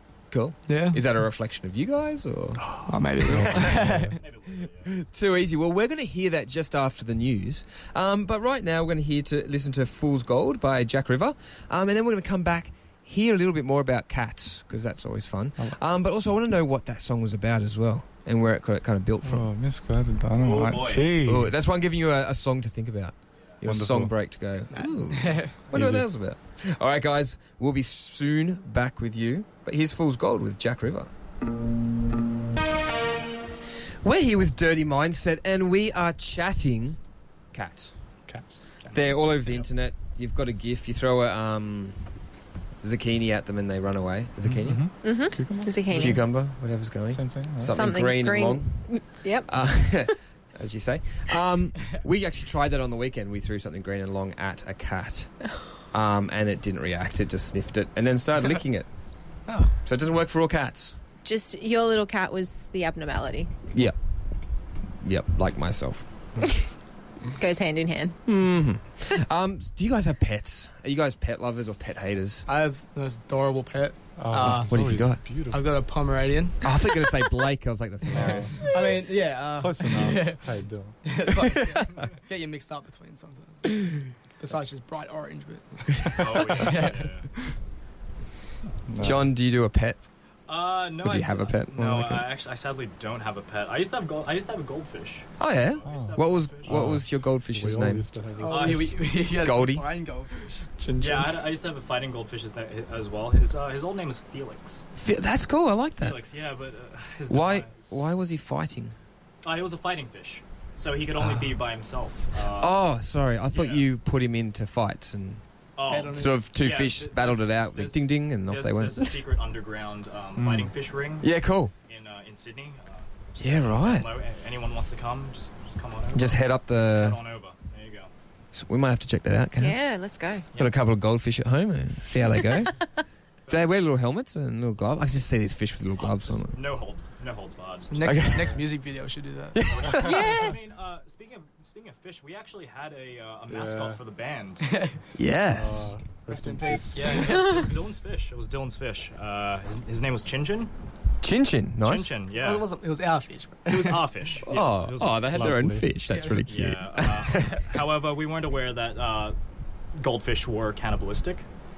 Cool. Yeah, Is that a reflection of you guys, or oh, maybe. a little. Too easy. Well, we're going to hear that just after the news. Um, but right now, we're going to hear to listen to "Fool's Gold" by Jack River, um, and then we're going to come back hear a little bit more about cats because that's always fun. I like Um, but also, I want to know what that song was about as well, and where it kind of- kind of built from. Oh, misguided dynamite. Oh, boy. Gee. Ooh, that's why I'm giving you a, a song to think about. Your Wonderful. song break to go. Ooh, wonder what Easy. that was about. All right, guys, we'll be soon back with you. But here's Fool's Gold with Jack River. We're here with Dirty Mindset, and we are chatting cats. Cats. They're all over the internet. You've got a GIF. You throw a um, zucchini at them, and they run away. Zucchini, Mhm. Mm-hmm. Cucumber? Zucchini. cucumber, whatever's going. Same thing. right? Something, green, and long, Yep. uh, as you say. Um, we actually tried that on the weekend. We threw something green and long at a cat, um, and it didn't react. It just sniffed it and then started licking it. Oh. So it doesn't work for all cats. Just your little cat was the abnormality. Yep. Yep, like myself. Goes hand in hand. hmm um, do you guys have pets? Are you guys pet lovers or pet haters? I have the most adorable pet. Oh, Ah. it's What have you always got? Beautiful. I've got a Pomeranian. Oh, I thought you were going to say Blake. I was like, that's hilarious. I mean, yeah. Uh, Close enough. How you doing? but, yeah, get you mixed up between sometimes. Besides just bright orange, but Oh, yeah, yeah, No. John, do you do a pet? yeah. Uh, no, Or do you I- have a pet? No, Well, like a- I actually, I sadly don't have a pet. I used to have gold. I used to have a goldfish. Oh yeah. Ah. I used to have a What was goldfish. what was your We goldfish's all name? used to have Oh, we- we- Goldie? Fine goldfish. Yeah, I, had- I used to have a fighting goldfish as, that- as well. His uh, his old name was Felix. Fe- That's cool. I like that. Felix, yeah, but uh, his Why demise- why was he fighting? Uh, he was a fighting fish, so he could only be by himself. Uh, Oh, sorry. I thought yeah. you put him into fights and oh, sort of two Yeah, fish th- battled there's- it out, like there's- ding ding, and off there's, they there's went. Hmm. a secret underground um, fighting fish ring Yeah, cool. in uh, in Sydney. Uh, just Yeah, right. hello, a- anyone wants to come, just, just come on over. Just head up Just head the. on over. There you go. so we might have to check that out. Kath. Yeah, let's go. Got a couple of goldfish at home. And see how they go. do they wear little helmets and little gloves? I just see these fish with little gloves on. Oh, Just Them. no hold, no holds barred. Next, Okay. next music video should do that. I mean, uh, speaking of speaking of fish, we actually had a, uh, a mascot Yeah. for the band. Yes. Uh, Rest in peace. yeah, it was, it was Dylan's fish. It was Dylan's fish. Uh, his, his name was Chin Chin. Chin chin. Nice. Chin Chin. Well, Yeah, Oh, it wasn't. It was our fish. But it was our fish. Yes, Oh, it was oh, our- they had their own lovely. fish. That's really cute. Yeah. Uh, however, we weren't aware that uh, goldfish were cannibalistic,